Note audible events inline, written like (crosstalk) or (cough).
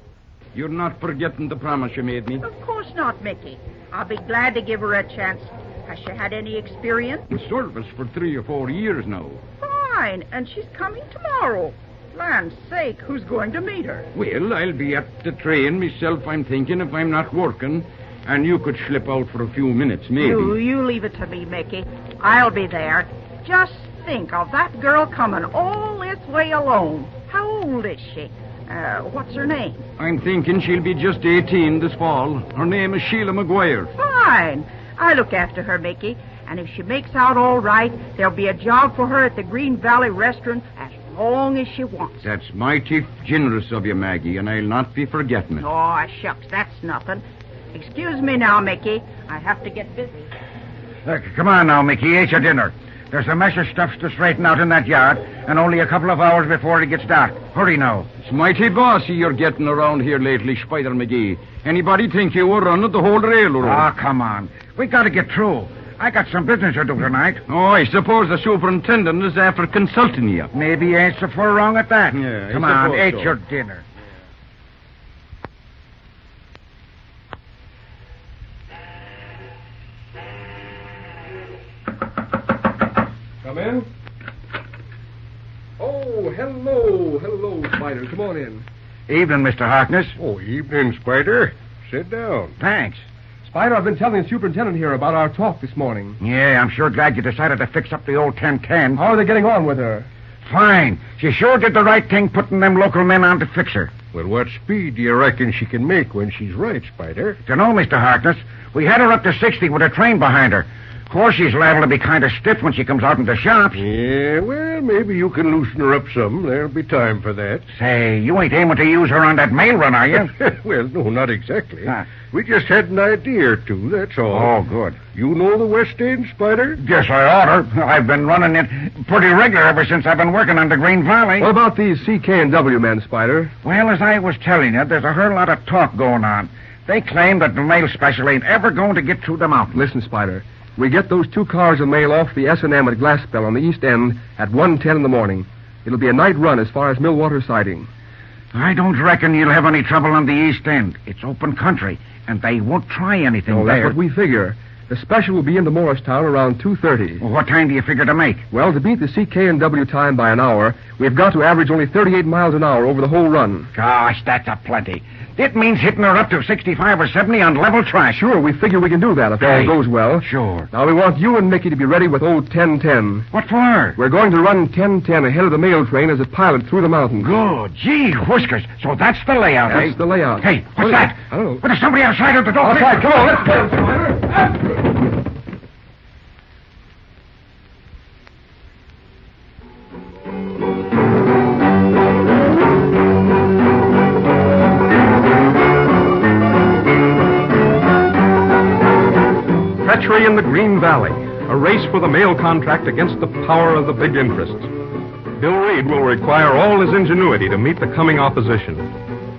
You're not forgetting the promise you made me. Of course not, Mickey. I'll be glad to give her a chance. Has she had any experience? In service for three or four years now. Fine, and she's coming tomorrow. Land's sake, who's going to meet her? Well, I'll be at the train myself, I'm thinking, if I'm not working. And you could slip out for a few minutes, maybe. You, you leave it to me, Mickey. I'll be there. Just think of that girl coming all this way alone. How old is she? Uh, what's her name? I'm thinking she'll be just 18 this fall. Her name is Sheila McGuire. Fine. I look after her, Mickey. And if she makes out all right, there'll be a job for her at the Green Valley Restaurant as long as she wants. That's mighty generous of you, Maggie, and I'll not be forgetting it. Oh, shucks, that's nothing. Excuse me now, Mickey. I have to get busy. Look, Uh, come on now, Mickey. Eat your dinner. There's some measure stuffs to straighten out in that yard, and only a couple of hours before it gets dark. Hurry now. It's mighty bossy you're getting around here lately, Spider McGee. Anybody think you were running the whole railroad? Ah, come on. We gotta get through. I got some business to do tonight. Oh, I suppose the superintendent is after consulting you. Maybe you ain't so far wrong at that. Yeah, I Come on, suppose eat so. your dinner. Come in. Oh, hello, hello, Spider. Come on in. Evening, Mr. Harkness. Oh, evening, Spider. Sit down. Thanks. Spider, I've been telling the superintendent here about our talk this morning. Yeah, I'm sure glad you decided to fix up the old 1010. How are they getting on with her? Fine. She sure did the right thing putting them local men on to fix her. Well, what speed do you reckon she can make when she's right, Spider? You know, Mr. Harkness, we had her up to 60 with a train behind her. Of course, she's liable to be kind of stiff when she comes out in the shops. Yeah, well, maybe you can loosen her up some. There'll be time for that. Say, you ain't aiming to use her on that mail run, are you? (laughs) well, no, not exactly. Ah. Huh. We just had an idea or two, that's all. oh, good. You know the West End, Spider? Guess I oughter. I've been running it pretty regular ever since I've been working on the Green Valley. What about these CK and W men, Spider? Well, as I was telling you, there's a whole lot of talk going on. They claim that the mail special ain't ever going to get through the mountains. Listen, Spider. We get those two cars of mail off the S&M at Glassbell on the East End at 1.10 in the morning. It'll be a night run as far as Millwater siding. I don't reckon you'll have any trouble on the East End. It's open country, and they won't try anything No, that's there. what we figure. The special will be into Morristown around 2.30. Well, what time do you figure to make? Well, to beat the CK&W time by an hour, we've got to average only 38 miles an hour over the whole run. Gosh, that's a plenty. It means hitting her up to 65 or 70 on level track. Sure, we figure we can do that if Hey. all goes well. Sure. Now, we want you and Mickey to be ready with old 1010. What for? We're going to run 1010 ahead of the mail train as a pilot through the mountains. Good. Gee, whiskers. So that's the layout, eh? That's the layout. Hey, what's What is that? it? I don't know. Well, there's somebody outside of the door. Outside, come on, let's go. Treachery in the Green Valley, a race for the mail contract against the power of the big interests. Bill Reed will require all his ingenuity to meet the coming opposition.